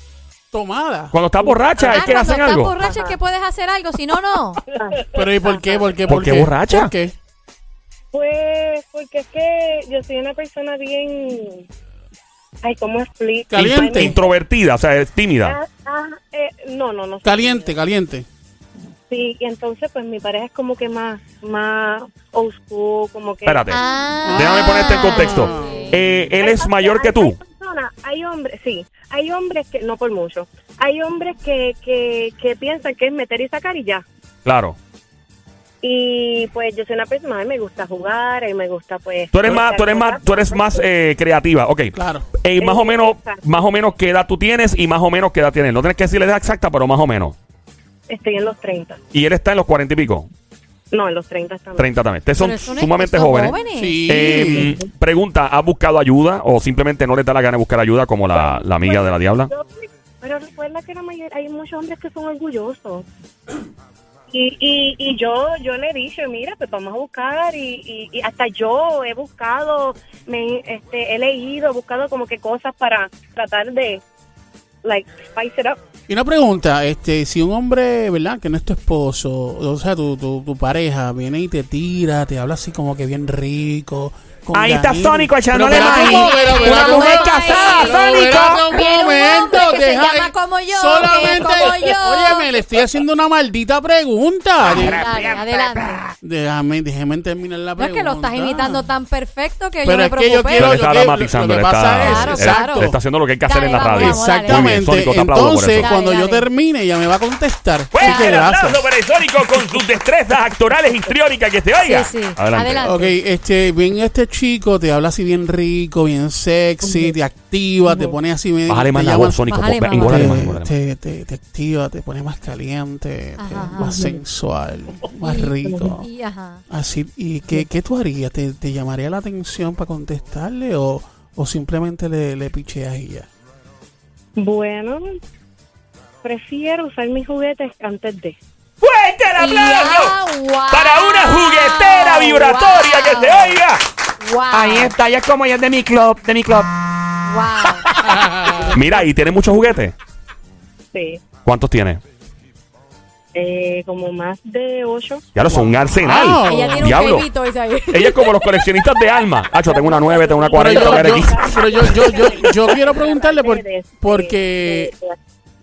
Tomada. Cuando estás borracha, Ah, es que cuando hacen estás algo. borracha es que puedes hacer algo, si no, no. Pero ¿y por qué? ¿Por qué? ¿Por qué borracha? ¿Por qué? Pues porque es que yo soy una persona bien... Ay, ¿cómo explico? Caliente. Introvertida, o sea, es tímida. Ah, ah, eh, no, no, no. Caliente, caliente. Sí, y entonces pues mi pareja es como que más, más old school, como que... Espérate. Ah. Déjame ponerte en contexto. Ah. Eh, él Hay es personas- mayor que Hay tú. personas, hay hombres, sí, hay hombres que, no por mucho, hay hombres que, que, que piensan que es meter y sacar y ya. Claro. Y pues yo soy una persona, a mí me gusta jugar, y me gusta pues... Tú eres más, tú eres más, tú eres más eh, creativa. Ok. Claro. Eh, más o menos, Exacto. más o menos qué edad tú tienes y más o menos qué edad tienes. No tienes que decir la edad exacta, pero más o menos. Estoy en los 30. Y él está en los cuarenta y pico, No, en los 30 también. 30 también. Ustedes son Pero eso no es- sumamente son jóvenes. Sí. Eh, pregunta, ¿has buscado ayuda o simplemente no le da la gana de buscar ayuda como la, la amiga de la diabla? Yo- pero recuerda que la mayor, hay muchos hombres que son orgullosos. Y, y, y yo yo le he dicho, mira, pues vamos a buscar y, y- y hasta yo he buscado, me, este, he leído, he buscado como que cosas para tratar de, like, spice it up. Y una pregunta, este, si un hombre, ¿verdad? Que no es tu esposo, o sea, tu, tu, tu pareja, viene y te tira, te habla así como que bien rico. con Ahí está ganito. Sónico echándole Pero espérate maíz. un momento, pero espérate Una un mujer momento. casada, Pero Sónico. espérate un Viene un momento, hombre que se deja- llama como yo, que es Solamente, como yo. Óyeme, le estoy haciendo una maldita pregunta. Dale, adelante. Déjame, déjame terminar la No es pregunta. que lo estás imitando tan perfecto que yo Pero me es que yo preocupé. Pero quiero- él está que- dramatizando, lo que él pasa está, es- él- él claro. está haciendo lo que hay que hacer Dale, en la vamos, radio. vamos, dale. Muy bien, Exactamente. Sónico, te aplaudo por Entonces, eso. Dale, cuando yo dale. termine, ella me va a contestar. Así Fuerte que el gracias. aplauso para el Sónico con sus destrezas actorales histriónicas que te oiga. Sí, sí. Adelante. Ok, este, bien este chico, te habla así bien rico, bien sexy, te activa, te pone así bien. Bájale te más la llama- voz, Sónico. Bájale po- más, engórale te, más, engórale más. te, te- te activa, te pone más caliente, te- Ajá, ajá. más sensual, más rico. Y ajá. Así, ¿y qué, qué tú harías? ¿Te, te llamaría la atención para contestarle o, o simplemente le, le picheas y ya? Bueno, prefiero usar mis juguetes antes de. ¡Fuerte el aplauso! Ya, wow. Para una juguetera vibratoria que Wow. te oiga. Wow. Ahí está, ella es como ella es de mi club, de mi club. Wow. Mira, ¿y tiene muchos juguetes? Sí, ¿Cuántos tiene? eh, como más de 8. Ya lo son un arsenal. Wow. Ah, Ella tiene Diablo. un pebito ese ahí. Ella es como los coleccionistas de alma. Hacho, tengo una 9, tengo una 40, tengo pero, una yo, yo, 15. pero yo, yo, yo, yo quiero preguntarle por, porque